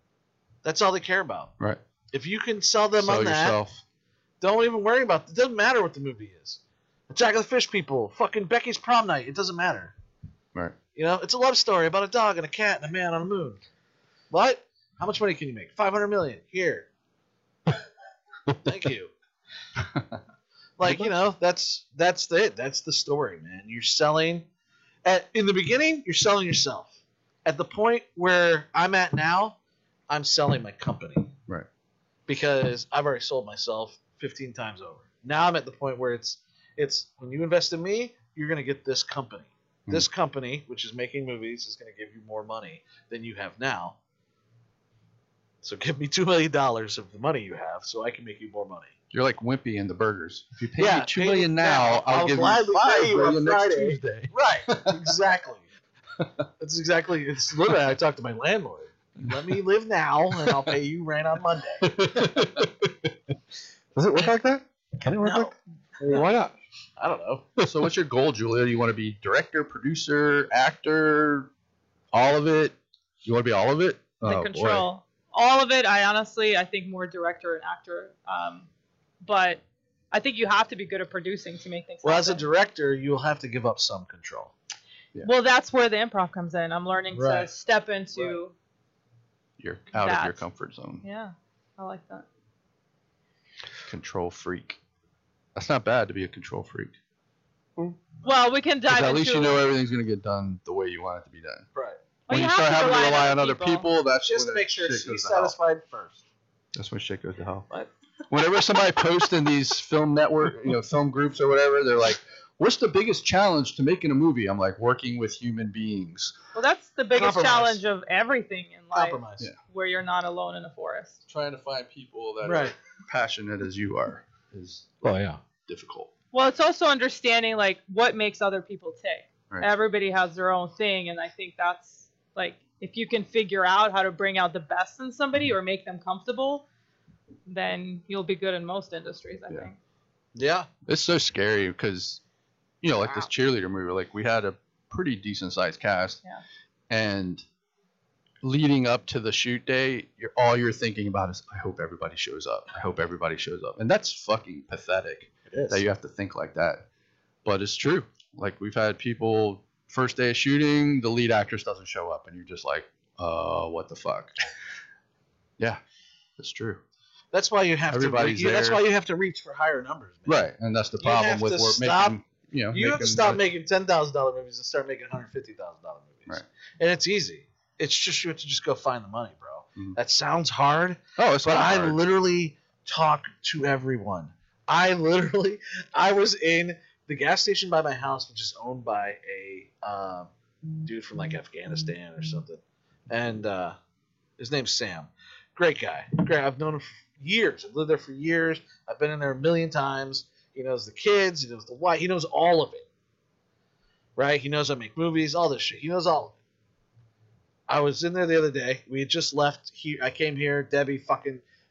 That's all they care about. Right. If you can sell them Sell on that, yourself. don't even worry about it. doesn't matter what the movie is. Attack of the Fish People, fucking Becky's prom night. It doesn't matter. Right. You know, it's a love story about a dog and a cat and a man on a moon. What? How much money can you make? Five hundred million. Here. Thank you. like you know, that's that's it. That's the story, man. You're selling. At in the beginning, you're selling yourself. At the point where I'm at now, I'm selling my company. Right. Because I've already sold myself 15 times over. Now I'm at the point where it's it's when you invest in me, you're gonna get this company. This company, which is making movies, is gonna give you more money than you have now. So give me two million dollars of the money you have, so I can make you more money. You're like Wimpy in the burgers. If you pay Yeah, me two pay me million now. now, I'll, I'll give you gladly five pay you on million next Friday. Tuesday. Right. Exactly. That's exactly. It's literally. I talked to my landlord. Let me live now, and I'll pay you rent on Monday. Does it work like that? Can it work No, like that? Why not? I don't know. so what's your goal, Julia? Do you want to be director, producer, actor, all of it? You want to be all of it? The Oh, boy. control. All of it. I honestly, I think more director and actor. Um, but I think you have to be good at producing to make things. Well, as a happen. director, you'll have to give up some control. well, that's where the improv comes in. I'm learning to Right. step into. You're out of your That. comfort zone. Yeah, I like that. Control freak. That's not bad to be a control freak. Well, we can 'Cause dive at least into. you know everything's gonna get done the way you want it to be done. Right. when Well, you have start having to rely on other people, that's Just when make sure shit goes she's to hell. satisfied first. That's when shit goes to hell. What? Whenever somebody posts in these film network, you know, film groups or whatever, they're like, "What's the biggest challenge to making a movie?" I'm like, "Working with human beings." Well, that's the biggest Compromise. challenge of everything in life, Compromise. Yeah. where you're not alone in a forest. Trying to find people that Right. passionate as you are is Oh, yeah. difficult. Well, it's also understanding like what makes other people tick. Right. Everybody has their own thing, and I think that's like if you can figure out how to bring out the best in somebody or make them comfortable, then you'll be good in most industries. I Yeah. think. Yeah. It's so scary because, you know, like this Wow. cheerleader movie, like we had a pretty decent sized cast, Yeah. and leading up to the shoot day, you're all you're thinking about is, "I hope everybody shows up. I hope everybody shows up," and that's fucking pathetic. It is. that you have to think like that. But it's true. Like we've had people first day of shooting, the lead actress doesn't show up, and you're just like, uh, what the fuck? yeah, that's true. That's why you have Everybody's to. You, that's there. why you have to reach for higher numbers. man. Right, and that's the You problem have with to we're stop- making. You, know, You have to making- stop making ten thousand dollar movies and start making hundred fifty thousand dollar movies. Right. And it's easy. It's just you have to just go find the money, bro. Mhm. That sounds hard, Oh, it's but not I hard. literally talk to everyone. I literally, I was in the gas station by my house, which is owned by a um, dude from like Afghanistan or something, and uh, his name's Sam. Great guy. Great. I've known him for years. I've lived there for years. I've been in there a million times. He knows the kids. He knows the wife. He knows all of it. Right? He knows I make movies. All this shit. He knows all of it. I was in there the other day. We had just left here. I came here. Debbie fucking